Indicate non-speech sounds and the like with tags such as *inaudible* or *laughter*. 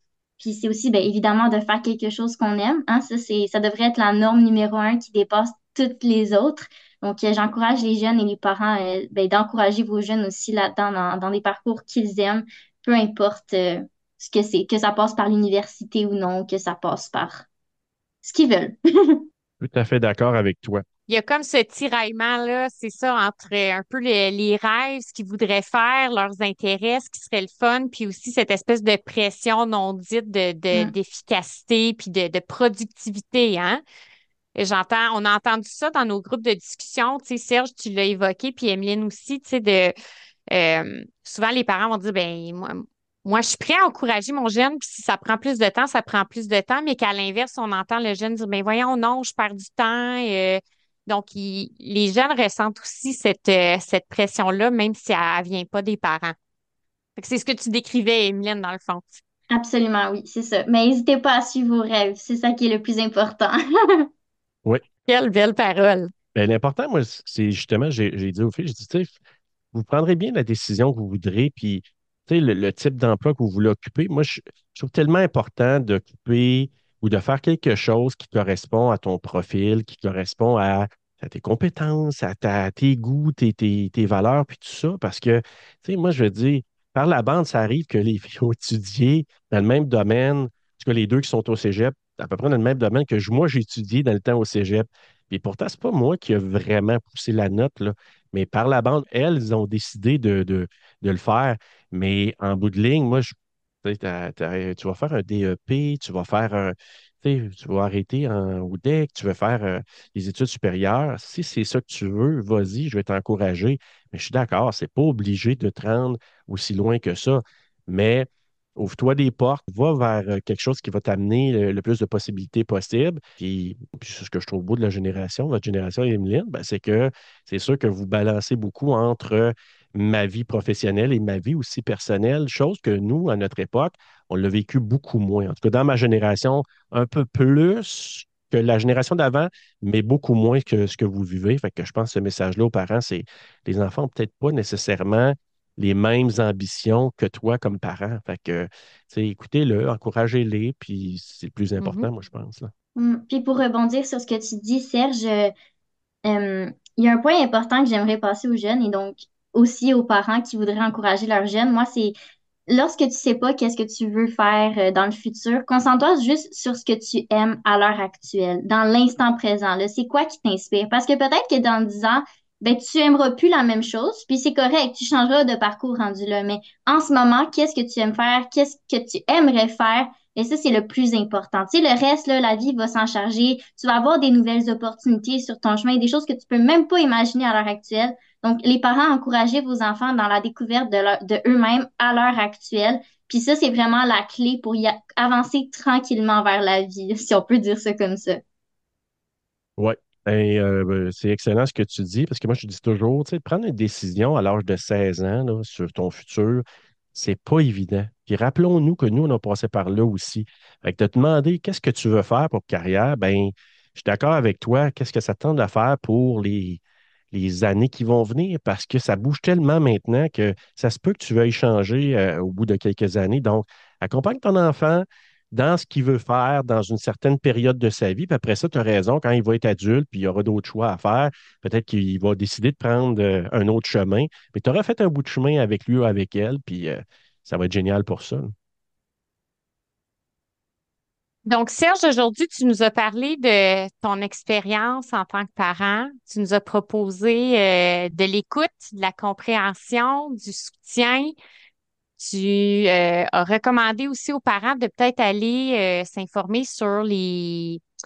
Puis c'est aussi, bien évidemment, de faire quelque chose qu'on aime. Hein? Ça, c'est, ça devrait être la norme numéro un qui dépasse toutes les autres. Donc, euh, j'encourage les jeunes et les parents euh, ben, d'encourager vos jeunes aussi là-dedans, dans, dans des parcours qu'ils aiment, peu importe euh, ce que c'est, que ça passe par l'université ou non, que ça passe par ce qu'ils veulent. *laughs* Tout à fait d'accord avec toi. Il y a comme ce tiraillement-là, c'est ça, entre un peu les, rêves, ce qu'ils voudraient faire, leurs intérêts, ce qui serait le fun, puis aussi cette espèce de pression non dite de, de, mm. d'efficacité puis de, de productivité, hein? J'entends, on a entendu ça dans nos groupes de discussion. Tu sais, Serge, tu l'as évoqué, puis Emeline aussi, tu sais, de euh, souvent les parents vont dire ben moi, moi, je suis prêt à encourager mon jeune, puis si ça prend plus de temps, ça prend plus de temps, mais qu'à l'inverse, on entend le jeune dire ben voyons, non, je perds du temps. Euh, donc, les jeunes ressentent aussi cette, euh, cette pression-là, même si elle ne vient pas des parents. C'est ce que tu décrivais, Emeline, dans le fond. Absolument, oui, c'est ça. Mais n'hésitez pas à suivre vos rêves. C'est ça qui est le plus important. *laughs* Oui. Quelle belle parole. Ben, l'important, moi, c'est justement, j'ai dit aux filles, j'ai dit, vous prendrez bien la décision que vous voudrez, puis le, le type d'emploi que vous voulez occuper. Moi, je, trouve tellement important d'occuper ou de faire quelque chose qui correspond à ton profil, qui correspond à, tes compétences, à, ta, tes goûts, tes, tes, valeurs, puis tout ça. Parce que, tu sais, moi, je veux dire, par la bande, ça arrive que les *laughs* filles ont étudié dans le même domaine, en tout cas, les deux qui sont au cégep, à peu près dans le même domaine que moi, j'ai étudié dans le temps au cégep. Et pourtant, c'est pas moi qui a vraiment poussé la note, là. mais par la bande, elles ont décidé de, de, le faire. Mais en bout de ligne, moi, tu vas faire un DEP, tu vas faire un, tu vas arrêter en UDEC, tu veux faire euh, des études supérieures. Si c'est ça que tu veux, vas-y, je vais t'encourager. Mais je suis d'accord, c'est pas obligé de te rendre aussi loin que ça. Mais Ouvre-toi des portes, va vers euh, quelque chose qui va t'amener le, plus de possibilités possibles. Puis, ce que je trouve beau de la génération, votre génération Emeline, ben, c'est que c'est sûr que vous balancez beaucoup entre ma vie professionnelle et ma vie aussi personnelle, chose que nous, à notre époque, on l'a vécu beaucoup moins. En tout cas, dans ma génération, un peu plus que la génération d'avant, mais beaucoup moins que ce que vous vivez. Fait que je pense que ce message-là aux parents, c'est les enfants peut-être pas nécessairement les mêmes ambitions que toi comme parent. Fait que, écoutez-le, encouragez-les, puis c'est le plus mm-hmm. important, moi, je pense. Là. Mm. Puis pour rebondir sur ce que tu dis, Serge, euh, il y a un point important que j'aimerais passer aux jeunes et donc aussi aux parents qui voudraient encourager leurs jeunes. Moi, c'est lorsque tu sais pas qu'est-ce que tu veux faire euh, dans le futur, concentre-toi juste sur ce que tu aimes à l'heure actuelle, dans l'instant présent. C'est quoi qui t'inspire? Parce que peut-être que dans 10 ans, ben, tu aimeras plus la même chose, puis c'est correct, tu changeras de parcours rendu là. Mais en ce moment, qu'est-ce que tu aimes faire? Qu'est-ce que tu aimerais faire? Et ça, c'est le plus important. Tu sais, le reste, là, la vie va s'en charger. Tu vas avoir des nouvelles opportunités sur ton chemin, des choses que tu peux même pas imaginer à l'heure actuelle. Donc, les parents, encouragez vos enfants dans la découverte de, de eux-mêmes à l'heure actuelle. Puis ça, c'est vraiment la clé pour avancer tranquillement vers la vie, *laughs* si on peut dire ça comme ça. Ouais, euh, ben, c'est excellent ce que tu dis, parce que moi, je dis toujours, tu sais, prendre une décision à l'âge de 16 ans sur ton futur, c'est pas évident. Puis rappelons-nous que nous, on a passé par là aussi. Fait que de te demander qu'est-ce que tu veux faire pour carrière, ben, je suis d'accord avec toi, qu'est-ce que ça tente à faire pour les, les années qui vont venir, parce que ça bouge tellement maintenant que ça se peut que tu veuilles changer euh, au bout de quelques années. Donc, accompagne ton enfant, dans ce qu'il veut faire dans une certaine période de sa vie. Puis après ça, tu as raison, quand il va être adulte, puis il y aura d'autres choix à faire, peut-être qu'il va décider de prendre euh, un autre chemin. Mais tu auras fait un bout de chemin avec lui ou avec elle, puis euh, ça va être génial pour ça. Donc, Serge, aujourd'hui, tu nous as parlé de ton expérience en tant que parent. Tu nous as proposé euh, de l'écoute, de la compréhension, du soutien. Tu euh, as recommandé aussi aux parents de peut-être aller euh, s'informer sur les,